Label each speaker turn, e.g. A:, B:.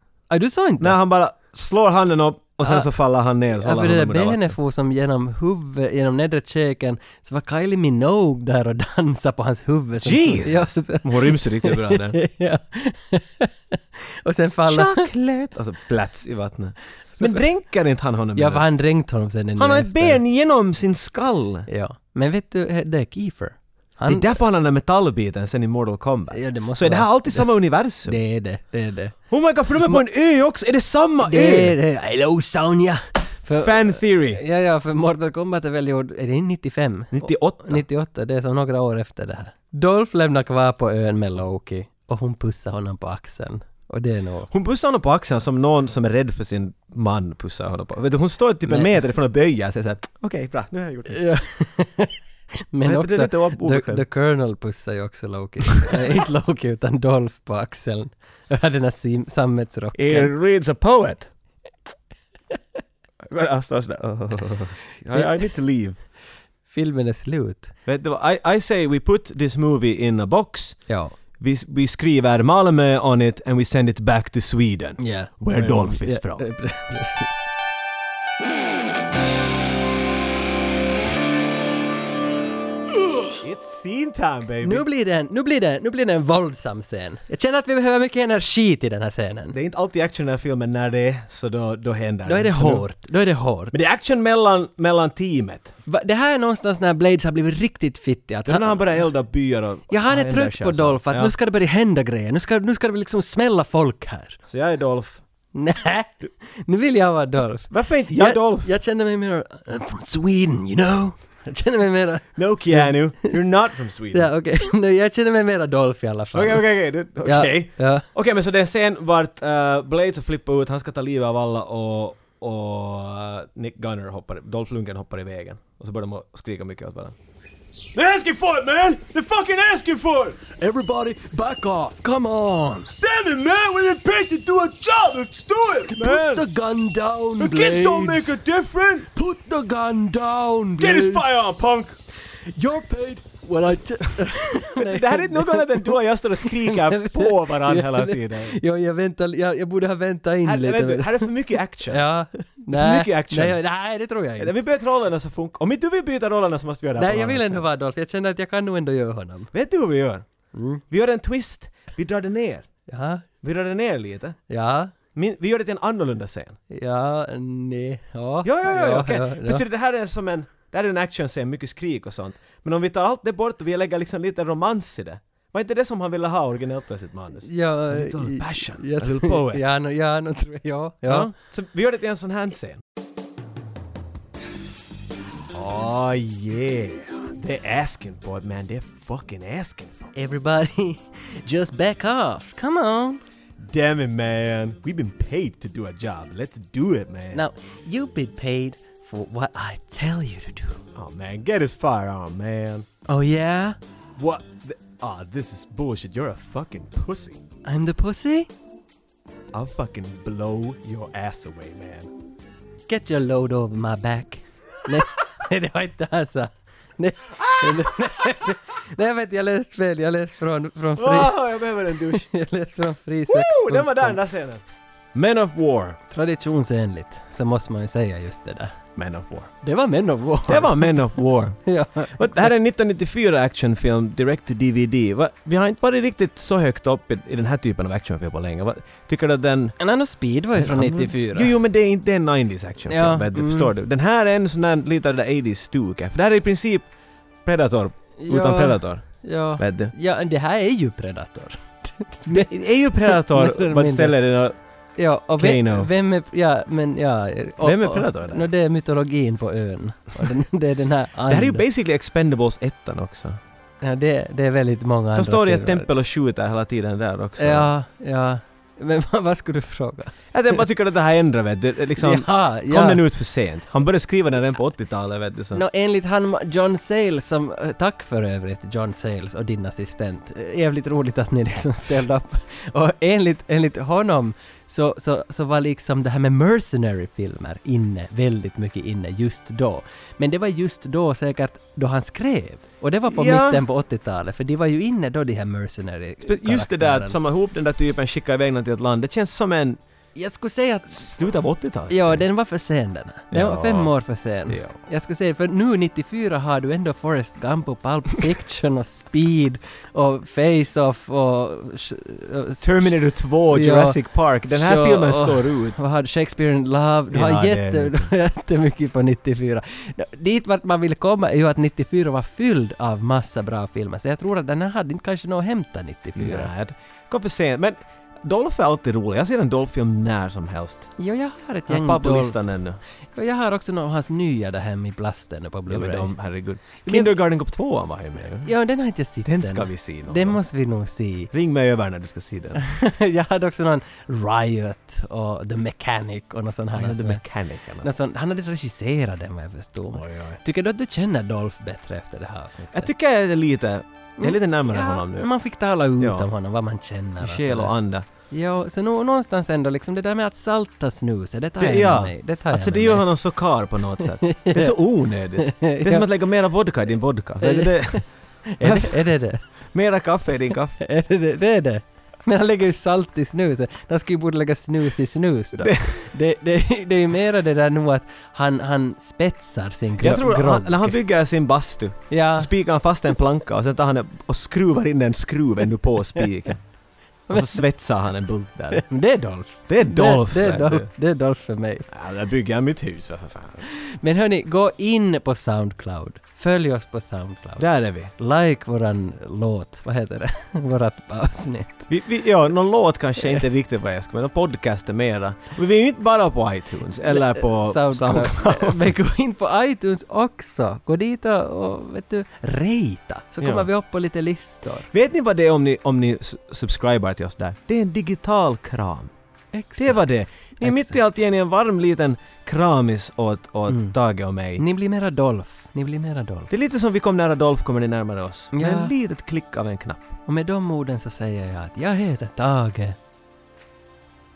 A: Ah, du sa inte?
B: När han bara slår handen upp och sen
A: Ja.
B: så faller han ner. Så
A: Ja,
B: håller
A: för det där
B: han honom under
A: benet for som genom huvudet, genom nedre käken, så var Kylie Minogue där och dansade på hans huvud. som-
B: Jesus!
A: Ja, så,
B: vattnet. Hon ryms ju riktigt bra där.
A: ja. och sen faller...
B: Chocolate! Alltså plats i vattnet. Men dränker inte han honom?
A: Ja,
B: med
A: för
B: det?
A: han drängt honom sen den
B: han har
A: dagen
B: ett
A: efter.
B: ben genom sin skall.
A: Ja. Men vet du, he- det är Kiefer. Han,
B: Det är därför han har den där metallbiten sen i Mortal Kombat.
A: Ja, det måste
B: så är det här
A: vara-
B: alltid samma universum?
A: det är det, det är det.
B: Oh my god, för de är på en ö också! Är det samma
A: Det är
B: ö?
A: det. Hello Sonja! För,
B: Fan theory!
A: ja, ja, för Mortal Kombat är väl gjord, är det 95?
B: 98.
A: 98, det är som några år efter det här. Dolph lämnar kvar på ön med Loki och hon pussar honom på axeln. Och det är nog...
B: Hon pussar honom på axeln som någon som är rädd för sin man pussar honom på. Vet du, hon står typ en
A: Nej.
B: meter ifrån och böjer sig såhär. Okej, bra, nu har jag gjort det.
A: Ja. Men
B: Men
A: också,
B: det är lite ob-
A: the,
B: obekvämt.
A: the Colonel pussar ju också Loki. Nej, inte Loki utan Dolph på axeln. Och hade den här sim- sammetsrocken.
B: reads a poet. Men alltså, alltså, oh, I, I need to leave.
A: Filmen är slut.
B: Vet du vad, I, I say we put this movie in a box.
A: Ja.
B: Vi, vi skriver Malmö on it and we send it back to Sweden.
A: Yeah.
B: Where Dolph is
A: Ja,
B: from.
A: eh, Precis.
B: It's scene time baby!
A: Nu blir, det en, nu, blir det, nu blir det en våldsam scen. Jag känner att vi behöver mycket energi till den här scenen.
B: Det är inte alltid action i den här filmen när det är, så då, då händer
A: Då är det
B: Så nu-
A: hårt. Då är det hårt.
B: Men det är action mellan, mellan teamet.
A: Va, det här är någonstans när Blades har blivit riktigt fittig. Alltså,
B: Sen när han börjar elda upp byar och...
A: ja, han är
B: och
A: trött
B: ändrar
A: på
B: sig och
A: Dolph att
B: så. Ja.
A: nu ska det börja hända grejer. Nu ska, nu ska det liksom smälla folk här.
B: Så jag är Dolph.
A: Nej, nu vill jag vara Dolph.
B: Varför inte jag, Dolph?
A: Jag känner mig mer... I'm from Sweden, you know? Jag känner mig mera...
B: No Keanu, you're not from Sweden.
A: Ja, okej. Nej, jag känner mig mera Dolph i alla fall.
B: Okej, okej, okej. det-
A: Ja,
B: Okej.
A: ja.
B: Okej, men så det är en scen vart eh, Blades har flippat ut, han ska ta livet av alla och, och eh, Nick Gunner hoppar, Dolph Lundgren hoppar i vägen. Och så börjar de att skrika mycket åt varandra. They're asking for it man! They're fucking asking for it!
A: Everybody, back off! Come on!
B: Damn it man! We've been paid to do a job! Let's do it
A: Put
B: man!
A: the gun down,
B: The
A: Blades!
B: kids don't make a difference!
A: Put the gun down,
B: Get
A: Blades!
B: his firearm punk!
A: You're paid when I... T-
B: Det här är inte något annat än du och jag står och skriker på varandra hela tiden.
A: ja, jag, väntar, jag, jag borde ha väntat in
B: Här,
A: lite.
B: vänta,
A: men-
B: här är för mycket action.
A: ja.
B: för
A: Nej,
B: mycket action.
A: Nej, nej, det tror jag inte.
B: Vi byter rollerna så funkar Om inte du vill byta rollerna så måste vi göra det här
A: Nej,
B: på
A: jag
B: något
A: vill
B: annat
A: ändå
B: sätt.
A: vara Dolph. Jag känner att jag kan nog ändå göra honom.
B: Vet du hur vi gör?
A: Mm.
B: Vi gör en twist, vi drar det ner.
A: Ja,
B: Vi drar det ner lite.
A: ja,
B: Min, vi gör det till en annorlunda scen.
A: ja, nej, ja.
B: Ja, ja, ja, ja okej.
A: ja,
B: För ser du, det här är som en... Det här är en actionscen, mycket skrik och sånt. Men om vi tar allt det bort och vi lägger liksom lite romans i det. Var inte det som han ville ha originellt i sitt manus?
A: Ja,
B: A little
A: i-
B: passion,
A: jag
B: a little
A: tror-
B: poet.
A: Ja, no, ja, no, tror jag. Ja, ja.
B: Ja. Så vi gör det till en sån här scen. Oh yeah! They're asking for it man, they're fucking asking for it.
A: Everybody, just back off. Come on.
B: Damn it man, we've been paid to do a job, let's do it man.
A: Now, you've been paid for what I tell you to do.
B: Oh man, get his firearm man.
A: Oh yeah?
B: What? Th- Aw, this is bullshit, you're a fucking pussy.
A: I'm the pussy?
B: I'll fucking blow your ass away man.
A: Get your load over my back. Nej, nej, det var inte han sa. Nej, nej, nej, nej, vänta, jag läste fel. Jag läste från, från fri...
B: Wow, jag behöver en dusch.
A: Jag läste från frisex.
B: Woo, den var där den där scenen. Men of War.
A: Traditionsenligt så måste man ju säga just det där.
B: Men of War.
A: Det var Men of War.
B: Det var Men of War.
A: ja.
B: Vad- Det här är en 1994 actionfilm, direct to DVD. Va? Vi har inte varit riktigt så högt upp i, i den här typen av actionfilm på länge. Va? Tycker du att den...
A: Nano Speed var ju från 94.
B: Jo, jo, men det är inte en 90s actionfilm,
A: Ja,
B: vet du,
A: mm.
B: förstår du? Den här är en sån där lite av det där 80s-stuket. För det här är i princip Predator, utan Predator,
A: Ja.
B: vet du.
A: ja, det här är ju Predator.
B: Det är ju
A: Mer eller
B: Predator, man
A: mindre.
B: ställer den och
A: Ja, och vem,
B: Kano.
A: vem är... Ja, men ja... Och,
B: Vem är
A: och-
B: Predator där?
A: nå, det är mytologin på ön. Och den, det är den här anden.
B: Det här är ju basically Expendables 1 också.
A: ja, det, det är väldigt många andra
B: De står i ett
A: filmer.
B: tempel och skjuter hela tiden där också.
A: Ja, ja. Men vad, vad skulle du fråga?
B: Att Jag bara tycker att det här ändrar vet du. Liksom,
A: ja, ja.
B: Kom den ut för sent? Han började skriva den redan på 80-talet vet du. Så.
A: Nå, enligt han John Sayles som, eh, tack för övrigt John Sayles och din assistent. Eh, Jävligt roligt att ni liksom ställde upp. Och enligt, enligt honom så, så, så var liksom det här med mercenary-filmer inne, väldigt mycket inne just då. Men det var just då säkert då han skrev. Och det var på
B: Ja.
A: mitten på 80-talet, för de var ju inne då de här mercenary
B: Just det där att samla ihop den där typen, skicka iväg någon till ett land. Det känns som en
A: Jag skulle säga att
B: slut av 80-talet.
A: Ja, den var för sen den. Den
B: Ja.
A: var fem år för sen.
B: Ja.
A: Jag skulle säga, för nu 94 har du ändå Forrest Gump och Pulp Fiction och Speed och Face-Off och... sh- och s-
B: Terminator 2,
A: Ja.
B: Jurassic Park. Den här
A: Så-
B: filmen
A: och-
B: står ut.
A: Vad har du? Shakespeare in Love? Du
B: Ja,
A: har
B: det är
A: jätte,
B: mycket.
A: du har jättemycket på 94. Nå, Dit vart man vill komma är ju att 94 var fylld av massa bra filmer, så jag tror att den här hade inte kanske något att hämta 94.
B: Nej, det kom för sent. Men Dolph är alltid rolig. Jag ser en Dolph-film när som helst.
A: Jo, jag har ett
B: Jag har
A: gäng
B: bara på
A: Dolph-
B: listan ännu.
A: Och Jag har också någon av hans nya där hemma i plasten på
B: Ja, men
A: Blu-ray.
B: de, herregud. Kindergarten Cop 2 var ju med.
A: Ja, den har inte jag sett
B: Den
A: än.
B: ska vi se någon
A: Den
B: gång.
A: måste vi nog se.
B: Ring mig över när du ska se den.
A: jag hade också någon Riot och The Mechanic och någon sån här.
B: Han hade
A: som-
B: mekanikerna.
A: någon sån, han hade regisserat den vad jag förstod.
B: Oj, oj.
A: Tycker du att du känner Dolph bättre efter det här avsnittet? Mm.
B: Jag tycker jag är lite, jag är lite närmare
A: Ja,
B: honom nu.
A: Man fick tala ut
B: Ja.
A: om honom, vad man känner.
B: I själ
A: sådär.
B: och anda.
A: Ja, så nå- någonstans ändå liksom det där med att salta snuset, det tar
B: Det-
A: jag med
B: ja.
A: mig. Det tar jag
B: Alltså
A: med
B: det gör
A: mig.
B: honom så kar på något sätt. Det är så onödigt. Det är
A: Ja.
B: som att lägga mera vodka i din vodka. Det är det,
A: Är det är det? det?
B: mera kaffe i din kaffe.
A: Är det det? det, är det. Men han lägger ju salt i snuset. De skulle ju borde lägga snus i snus då. Det, det, det, är ju mera det där nu att han, han spetsar sin gro-
B: Jag tror att han,
A: grogg.
B: när han bygger sin bastu
A: Ja.
B: så spikar han fast en planka och sen tar han en, och skruvar in den skruven nu på spiken. Och så svetsar han en bult där.
A: Det är Dolph.
B: Det är Dolph!
A: Det, det, är
B: vet du.
A: Dolph, det är Dolph för mig.
B: Ja, där bygger jag mitt hus för fan.
A: Men hörni, gå in på Soundcloud. Följ oss på Soundcloud.
B: Där är vi.
A: Like våran låt, vad heter det? Vårat avsnitt.
B: vi, vi ja, någon låt kanske inte riktigt vad jag ska men podcast är mera. Men vi är ju inte bara på iTunes eller på
A: Soundcloud.
B: SoundCloud.
A: Men gå in på iTunes också. Gå dit och, och vet du, rejta. Så
B: Ja.
A: kommer vi upp på lite listor.
B: Vet ni vad det är om ni, om ni s- subscribar till oss där? Det är en digital kram.
A: Exakt.
B: Det var det. Ni är mitt
A: Exakt.
B: i allt ger ni en varm liten kramis åt, åt
A: Mm.
B: Tage och mig.
A: Ni blir mera Dolph. Ni blir mera Dolph.
B: Det är lite som vi kom nära Dolph kommer ni närmare oss.
A: Ja.
B: Med en litet klick av en knapp.
A: Och med de orden så säger jag att jag heter Tage.